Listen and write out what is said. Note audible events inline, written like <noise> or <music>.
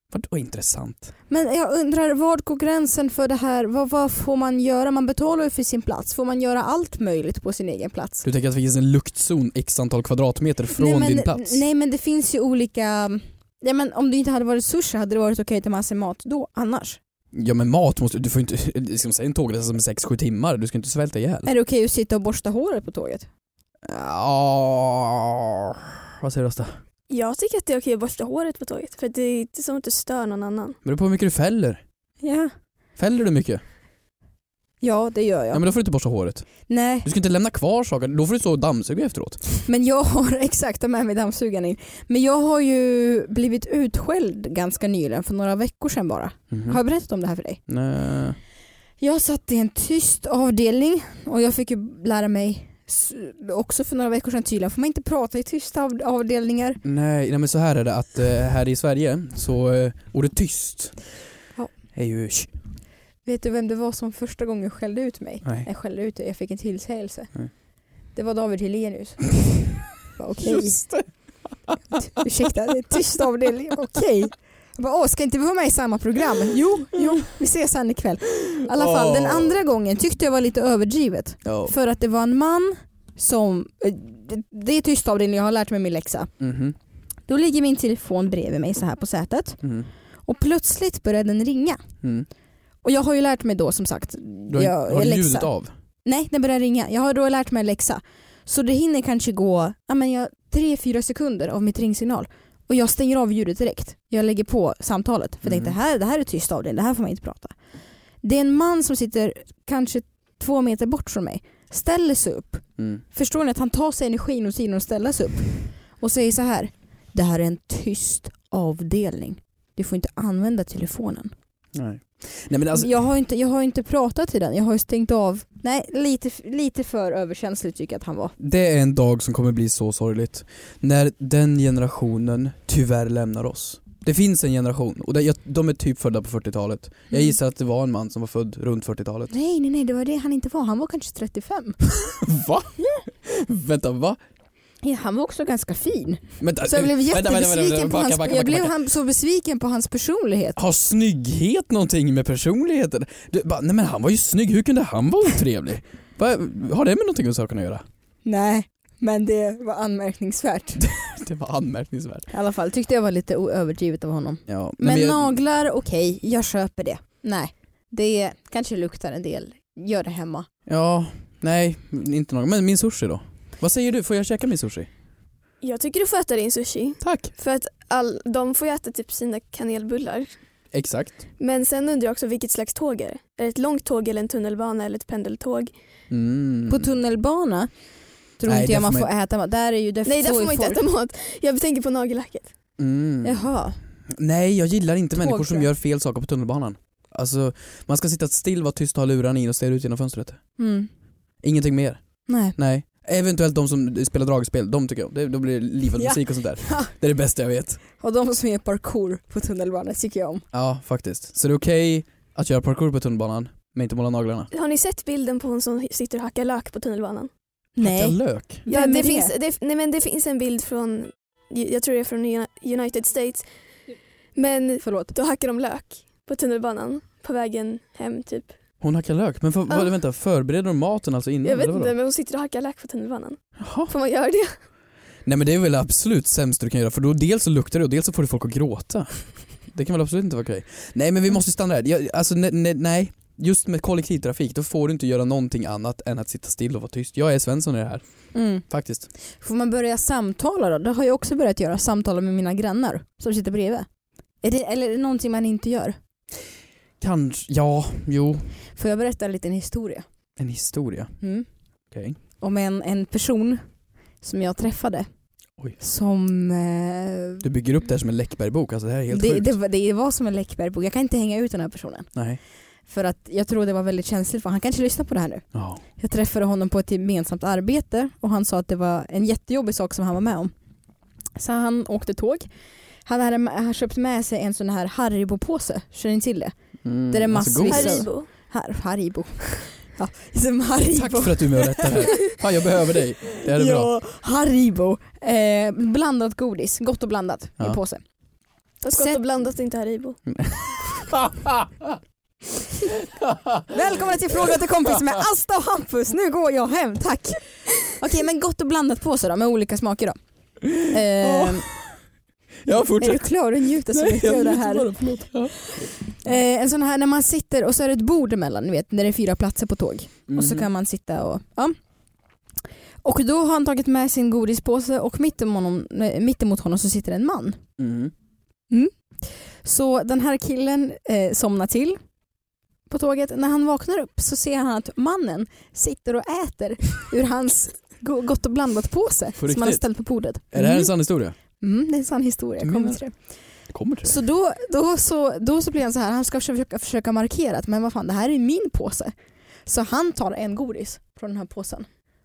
Vadå intressant? Men jag undrar, var går gränsen för det här? Vad, vad får man göra? Man betalar ju för sin plats. Får man göra allt möjligt på sin egen plats? Du tänker att det finns en luktzon x antal kvadratmeter från nej, men, din plats? Nej men det finns ju olika... Ja, men om det inte hade varit sushi hade det varit okej att ta med sig mat då annars? Ja men mat måste du får inte, liksom, säg en tågresa som är 6-7 timmar, du ska inte svälta ihjäl. Är det okej att sitta och borsta håret på tåget? Ja, vad säger du Asta? Jag tycker att det är okej att borsta håret på tåget för att det är inte som att du stör någon annan. Men det beror på hur mycket du fäller. Ja. Fäller du mycket? Ja det gör Ja. jag. men då får du inte borsta håret. Nej Du ska inte lämna kvar saker, då får du stå och dammsuga efteråt. men jag har <laughs> exakt ta med mig dammsugaren in. Men jag har ju blivit utskälld ganska nyligen för några veckor sedan bara. Mhm. Har jag berättat om det här för dig? Nej. Jag satt i en tyst avdelning och jag fick ju lära mig s- också för några veckor sedan tydligen får man inte prata i tysta av- avdelningar. Nej, nej men så här är det att eh, här i Sverige så eh, ordet tyst Ja. är ju sh, Vet du vem det var som första gången skällde ut mig? nej. Jag skällde ut dig, jag fick en tillsägelse. Nej. Det var David Hellenius. Jag bara, Okej. Ursäkta, det är en tyst avdelning. Okej. Jag bara, Åh, ska inte vi vara med i samma program? Jo, jo, vi ses sen ikväll. I alla fall, den Åh. andra gången tyckte jag var lite överdrivet. Ja. För att det var en man som, eh, det- det är tyst av dig när jag har lärt mig min läxa. Mhm. Då ligger min telefon bredvid mig så här på sätet Mhm. och plötsligt börjar den ringa. Mm. Och jag har ju lärt mig då som sagt, Du har, jag, har jag du läxa. ljudet av? Nej, den börjar ringa. Jag har då lärt mig en läxa. Så det hinner kanske gå ja, men jag, 3-4 sekunder av mitt ringsignal. Och jag stänger av ljudet direkt. Jag lägger på samtalet. För jag tänkte Mm. här, det här är tyst av det. det här får man inte prata. Det är en man som sitter kanske två meter bort från mig. Ställer sig upp. Mm. Förstår ni att han tar sig energin och sidan och ställer sig upp. Och säger så här. Det här är en tyst avdelning. Du får inte använda telefonen. Nej. Nej men alltså, Jag, har inte, jag har inte pratat till den, jag har ju stängt av. Nej, lite, lite för överkänslig tycker jag att han var. Det är en dag som kommer bli så sorgligt. När den generationen tyvärr lämnar oss. Det finns en generation och det, jag, de är typ födda på 40-talet. Jag Mm. gissar att det var en man som var född runt 40-talet. Nej, nej, nej, det var det han inte var. Han var kanske 35. <laughs> Va? Vänta, va? Ja, han var också ganska fin. Vänta, Så jag blev Äh, vänta, vänta, vänta, jättebesviken på backa, hans, backa, jag backa, blev backa. han, så besviken på hans personlighet. Har snygghet någonting med personligheten? Du, bara, nej men han var ju snygg, hur kunde han vara otrevlig? Va, har det med någonting med saken att göra? <laughs> Nej, men det var anmärkningsvärt. Det var anmärkningsvärt. I alla fall, tyckte jag var lite o- överdrivet av honom. Ja, nej, Men, jag- naglar, okej, jag köper det. Nej, det kanske luktar en del. Gör det hemma. Ja, nej, inte någon. Men min sushi då? Vad säger du, får jag käka min sushi? Jag tycker du får äta din sushi. Tack. För att all, de får ju äta typ sina kanelbullar. Exakt. Men sen undrar jag också vilket slags tåg är det? Är det ett långt tåg eller en tunnelbana eller ett pendeltåg? Mm. På tunnelbana tror Nej, inte där jag får man får man äta mat. Där är ju det Nej, där så får är man inte folk. äta mat. Jag tänker på nagellacket. Mm. Jaha. Nej, jag gillar inte Tåg, människor som tror jag. gör fel saker på tunnelbanan. Alltså, man ska sitta still, vara tyst, ha lurarna in och stirra ut genom fönstret. Mm. Ingenting mer. Nej. Nej. Eventuellt de som spelar dragspel, de tycker jag om. Det- Då blir det livad Ja. musik och sånt där. Ja. Det är det bästa jag vet. Och de som gör parkour på tunnelbanan tycker jag om. Ja, faktiskt. Så det är okej att göra parkour på tunnelbanan, men inte måla naglarna. Har ni sett bilden på hon som sitter och hackar lök på tunnelbanan? Hacka Nej. lök. Ja, det, Finns, det, nej, men det finns en bild från, jag tror det är från Uni- United States. Men Förlåt. då hackar de lök på tunnelbanan på vägen hem typ. Hon hackar lök. Men för, vad, Ja. vänta, förbereder de maten alltså innan? Ah. Jag Mm, vet eller vadå? inte men hon sitter och hackar lök på tunnelbanan. Jaha. Får man göra det? Nej men det är väl absolut sämst du kan göra för då dels så luktar det och dels så får du folk att gråta. Det kan väl absolut inte vara okej. Nej men vi måste stanna där. Jag, alltså ne, ne, nej, just med kollektivtrafik då får du inte göra någonting annat än att sitta still och vara tyst. Jag är Svensson i det här, Mm. faktiskt. Får man börja samtala då? Det har jag också börjat göra, samtala med mina grannar som sitter bredvid. Är det, eller är det någonting man inte gör? Kanske, ja, jo, Får jag berätta en liten historia? en historia. Mm. Okej. Om en, en person som jag träffade Oj. som... Eh, Du bygger upp det här som en Läckberg-bok, alltså det här är helt det, sjukt. det, var- det var som en Läckbergbok, jag kan inte hänga ut den här personen. Nej. För att jag tror det var väldigt känsligt för han kanske lyssnar på det här nu. Ja. Jag träffade honom på ett gemensamt arbete och han sa att det var en jättejobbig sak som han var med om. Så han åkte tåg. Han hade han köpt med sig en sån här Haribo-påse, känner ni till det? Mm, Det är massvis godis. av- Haribo. Har, Haribo. Ja, som Haribo. Tack för att du mörättar här. Fan jag behöver dig. Det här är bra. ja, Haribo. Eh, blandat godis, gott och blandat i Ja. en påse. Fast gott Sätt- och blandat är inte Haribo. <laughs> Välkomna till Fråga till kompis <laughs> med Asta och Hampus. Nu går jag hem, tack. Okej men gott och blandat påse då med olika smaker då. Eh, Ja är du fortsätt. klar? Du njuter så mycket av det här. njuter bara, förlåt. Ja. Eh, en sån här när man sitter och så är det ett bord emellan, ni vet när det är fyra platser på tåg. Och så kan man sitta och, ja. Och då har han tagit med sin godispåse och mitt emot honom, eh, mitt emot honom så sitter en man. Mhm. Så den här killen eh, somnar till på tåget. När han vaknar upp så ser han att mannen sitter och äter ur <laughs> hans go- gott och blandat påse På som han har riktigt? ställt på bordet. Är det här Mm. en sann historia? Mm, det är en sann historia, jag kommer till det. Kommer till det. Så då, då, så då så blir han så här, han ska försöka, försöka markera att men vad fan det här är min påse. Så han tar en godis från den här påsen.